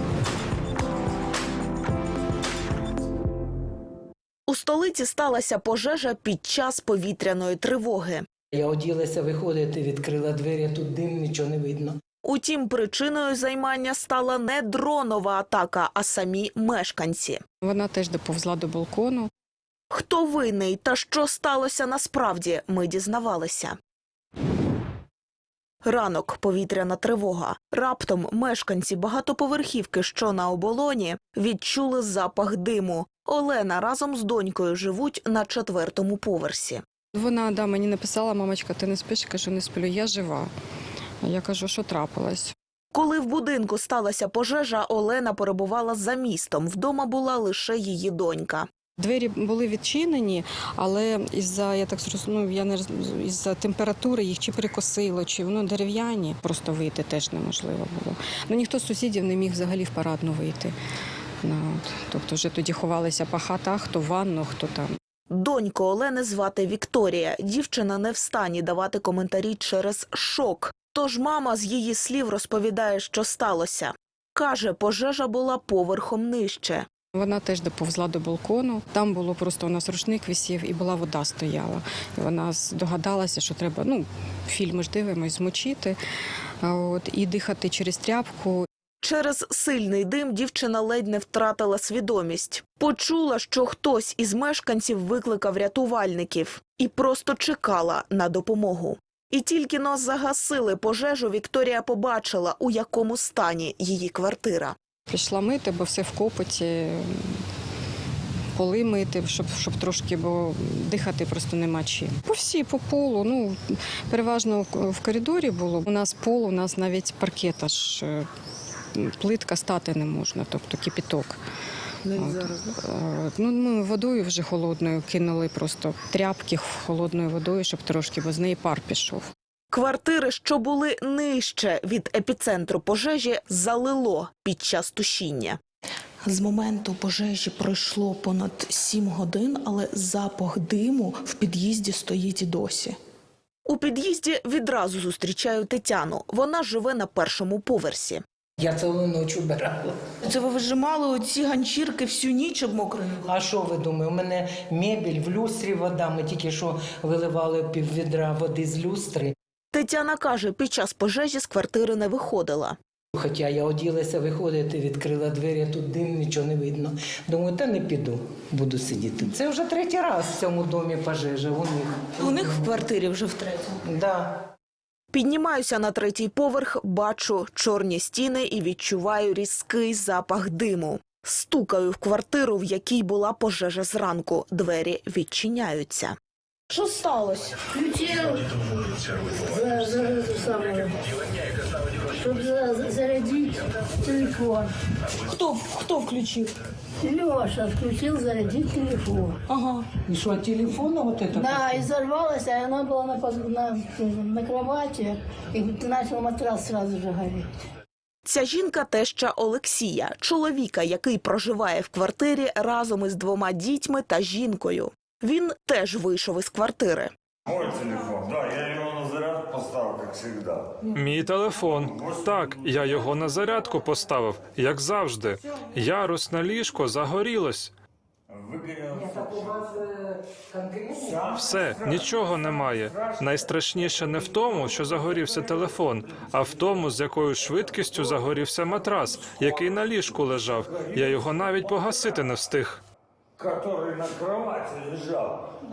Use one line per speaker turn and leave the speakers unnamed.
Столиці сталася пожежа під час повітряної тривоги.
Я оділася виходити, відкрила двері, тут дим, нічого не видно.
Утім, причиною займання стала не дронова атака, а самі мешканці.
Вона теж доповзла до балкону.
Хто винний та що сталося насправді, ми дізнавалися. Ранок повітряна тривога. Раптом мешканці багатоповерхівки, що на оболоні, відчули запах диму. Олена разом з донькою живуть на четвертому поверсі.
Вона да, мені написала, мамочка, ти не спиш? Кажу, не сплю, я жива. Я кажу, що трапилось?
Коли в будинку сталася пожежа, Олена перебувала за містом. Вдома була лише її донька.
Двері були відчинені, але із-за я так зрозумів, я не із-за температури їх чи перекосило, чи воно дерев'яні. Просто вийти теж неможливо було. Ну ніхто з сусідів не міг взагалі в парадну вийти. Ну, от. Тобто вже тоді ховалися по хатах, хто в ванну, хто там.
Доньку Олени звати Вікторія. Дівчина не в стані давати коментарі через шок. Тож мама з її слів розповідає, що сталося. Каже, пожежа була поверхом нижче.
Вона теж доповзла до балкону. Там було просто у нас рушник висів і була вода стояла. І вона здогадалася, що треба, ну, фільми ж дивимось, змочити от, і дихати через тряпку.
Через сильний дим дівчина ледь не втратила свідомість. Почула, що хтось із мешканців викликав рятувальників і просто чекала на допомогу. І тільки но загасили пожежу, Вікторія побачила, у якому стані її квартира.
Пішла мити, бо все в копоті, поли мити, щоб, щоб трошки, бо дихати просто нема чим. По всій, по полу. Ну, переважно в- коридорі було. У нас пол, у нас навіть паркет аж е, плитка стати не можна, тобто кипіток. Е, Ну, ми водою вже холодною кинули просто тряпки холодною водою, щоб трошки, бо з неї пар пішов.
Квартири, що були нижче від епіцентру пожежі, залило під час тушіння. З моменту пожежі пройшло понад сім годин, але запах диму в під'їзді стоїть і досі. У під'їзді відразу зустрічаю Тетяну. Вона живе на першому поверсі.
Я цілу ніч убирала.
Це ви вижимали оці ганчірки всю ніч обмокрені?
А що ви думаєте? У мене мебель, в люстрі вода. Ми тільки що виливали пів відра води з люстри.
Тетяна каже, під час пожежі з квартири не виходила.
Хоча я оділася виходити, відкрила двері, а тут дим, нічого не видно. Думаю, та не піду, буду сидіти. Це вже третій раз в цьому домі пожежа у них.
У них в квартирі вже втретє.
Да.
Піднімаюся на третій поверх, бачу чорні стіни і відчуваю різкий запах диму. Стукаю в квартиру, в якій була пожежа зранку. Двері відчиняються. Що сталося?
Включил за, за, за саме. Щоб за, за, зарядити телефон.
Хто, хто включив?
Леша включил зарядить телефон.
Ага.
И что, телефона вот это?
Да, и взорвалась, а она была на, на, на кровати, и начал матрас сразу же гореть.
Ця жінка теща Олексія, чоловіка, який проживає в квартирі разом із двома дітьми та жінкою. Він теж вийшов із квартири.
Мой телефон, да, я
Мій телефон. Так, я його на зарядку поставив, як завжди. Ярус на ліжко загорілось. Все, нічого немає. Найстрашніше не в тому, що загорівся телефон, а в тому, з якою швидкістю загорівся матрас, який на ліжку лежав. Я його навіть погасити не встиг.
Который на кровати лежал.